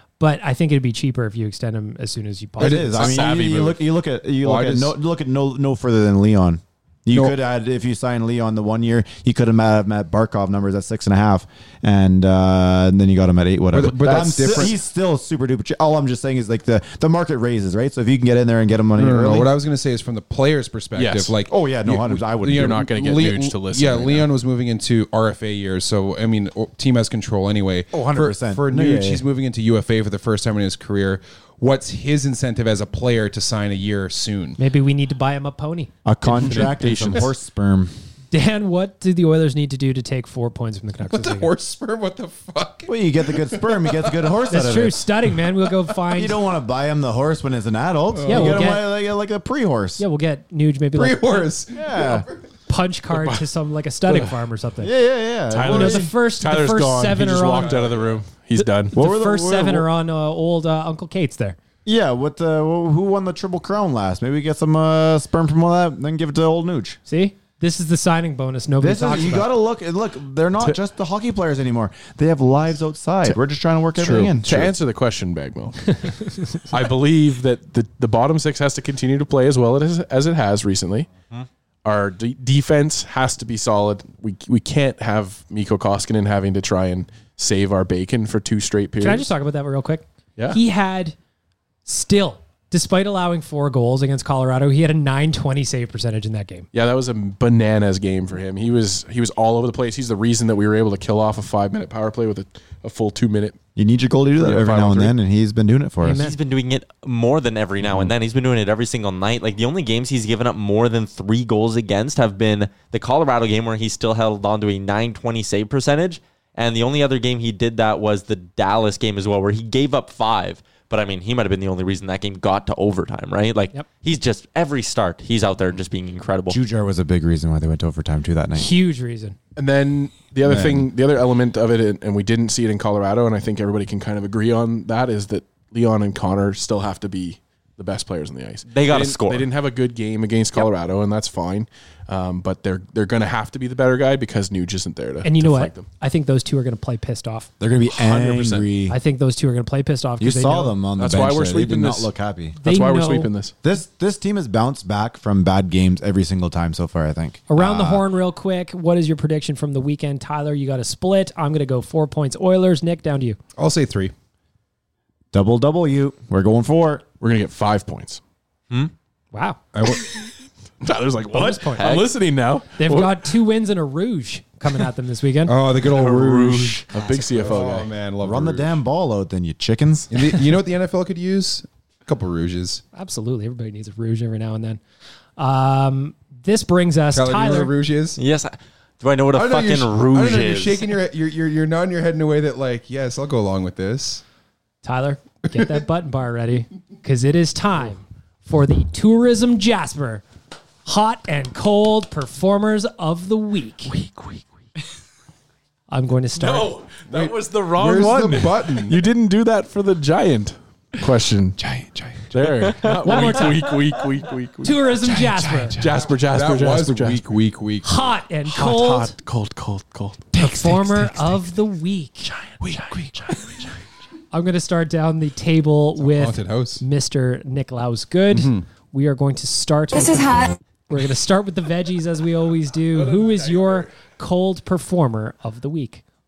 But I think it'd be cheaper if you extend him as soon as you It possibly. is. a I mean, savvy you, you move. look. You look at. You Well, look I at. No, just- look at no. No further than Leon. You No. could add if you sign Leon the one year, you could have had him at Barkov numbers at six and a half, and, uh, and then you got him at eight, whatever. But- but I'm that's still- different. he's still super duper. cheap. All I'm just saying is like the the market raises, right? So if you can get in there and get him money No, no, no, early, What I was going to say is from the player's perspective. Yes. Like, Oh, yeah, no, you- 100%, I wouldn't. you You're not gonna get Le- Nuge to listen Yeah, right now. Leon was moving into RFA years, so I mean, o- team has control anyway. Oh, 100%. For, for No, Nuge, yeah, yeah. he's moving into UFA for the first time in his career. What's his incentive as a player to sign a year soon? Maybe we need to buy him a pony. a contract and some horse sperm. Dan, what do the Oilers need to do to take four points from the Canucks? What this the weekend? horse sperm? What the fuck? Well, you get the good sperm, you get the good horse out That's of true. it. Studding, man. We'll go find. You don't want to buy him the horse when it's an adult. Yeah, you we'll get him get- like, like a- like a pre-horse. yeah, we'll get Nuge maybe Free like horse. Yeah, punch card to some like a studding farm or something. yeah, yeah. yeah. You know, the first, Tyler's the first gone. seven he just are on. walked out of the room. He's done. What were the the- first what- seven what- are on uh, old uh, Uncle Kate's there. Yeah, what the who won the triple crown last? Maybe we get some uh, sperm from all that, then give it to old Nooch. See, this is the signing bonus. Nobody This talks is you about. gotta look. Look, they're not just the hockey players anymore. They have lives outside. We're just trying to work everything in. To answer the question, Bagmo, Hmm. I believe that the, the bottom six has to continue to play as well as, as it has recently. Our de- defense has to be solid. We we can't have Miko Koskinen having to try and save our bacon for two straight periods. Can I just talk about that real quick? Yeah. He had still, despite allowing four goals against Colorado, he had a 920 save percentage in that game. Yeah, that was a bananas game for him. He was he was all over the place. He's the reason that we were able to kill off a five minute power play with a, a full two minute. You need your goal to do that Yeah, every final now and three. then, and he's been doing it for us. He's been doing it more than every now Mm-hmm. and then. He's been doing it every single night. Like the only games he's given up more than three goals against have been the Colorado game where he still held on to a 920 save percentage. And the only other game he did that was the Dallas game as well, where he gave up five. But I mean, he might have been the only reason that game got to overtime, right? Like Yep. he's just every start, he's out there just being incredible. Jujar was a big reason why they went to overtime too that night. Huge reason. And then the other thing, the other element of it, and- and we didn't see it in Colorado, and I think everybody can kind of agree on that is that Leon and Connor still have to be the best players on the ice. They gotta didn't- score. They didn't have a good game against Colorado, and that's fine. Um, but they're they're going to have to be the better guy because Nuge isn't there to. And you to know flank Them. what? I think those two are going to play pissed off. They're gonna be 100%. angry. I think those two are going to play pissed off. You 'cause they saw know- them on the That's bench. why we're there. sweeping they did this. not look happy. They That's why we're know- sweeping this. This this team has bounced back from bad games every single time so far. I think. Uh, Around the horn, real quick. What is your prediction from the weekend, Tyler? You got a split. I'm going to go four points. Oilers. Nick, down to you. I'll say three. Double double you. We're going for. We're going to get five points. Wow, I will, Tyler's like, what? point. I'm listening now. they've got two wins and a rouge coming at them this weekend. Uh, oh, the good old Rouge. A big CFO guy. Oh man, love Run the Rouge. damn ball out, then you chickens. And the- you know what the NFL could use? A couple Rouges. Absolutely, everybody needs a rouge every now and then. Um, this brings us Tyler, you know what a Tyler. Rouge is? yes. I, do I know what a I don't know, fucking you're sh- I rouge don't know, You're is? shaking your you're, you're you're nodding your head in a way that like yes, I'll go along with this. Tyler, get that button bar ready because it is time for the Tourism Jasper Hot and Cold Performers of the Week. Week, week, week. I'm going to start. that was the wrong Where's the button? You didn't do that for the giant question. giant, giant. There. Not One more time. week, week, week, week, week. Tourism Jasper. Jasper, Jasper, That Jasper, was Jasper. weak, weak, week. Hot and Hot, cold hot, cold, cold, cold. performer of the week. I'm going to start down the table with Haunted house. Mr. Nicklaus Good. We are going to start. This is hot. We're going to start with the veggies as we always do. Who is your cold performer of the week?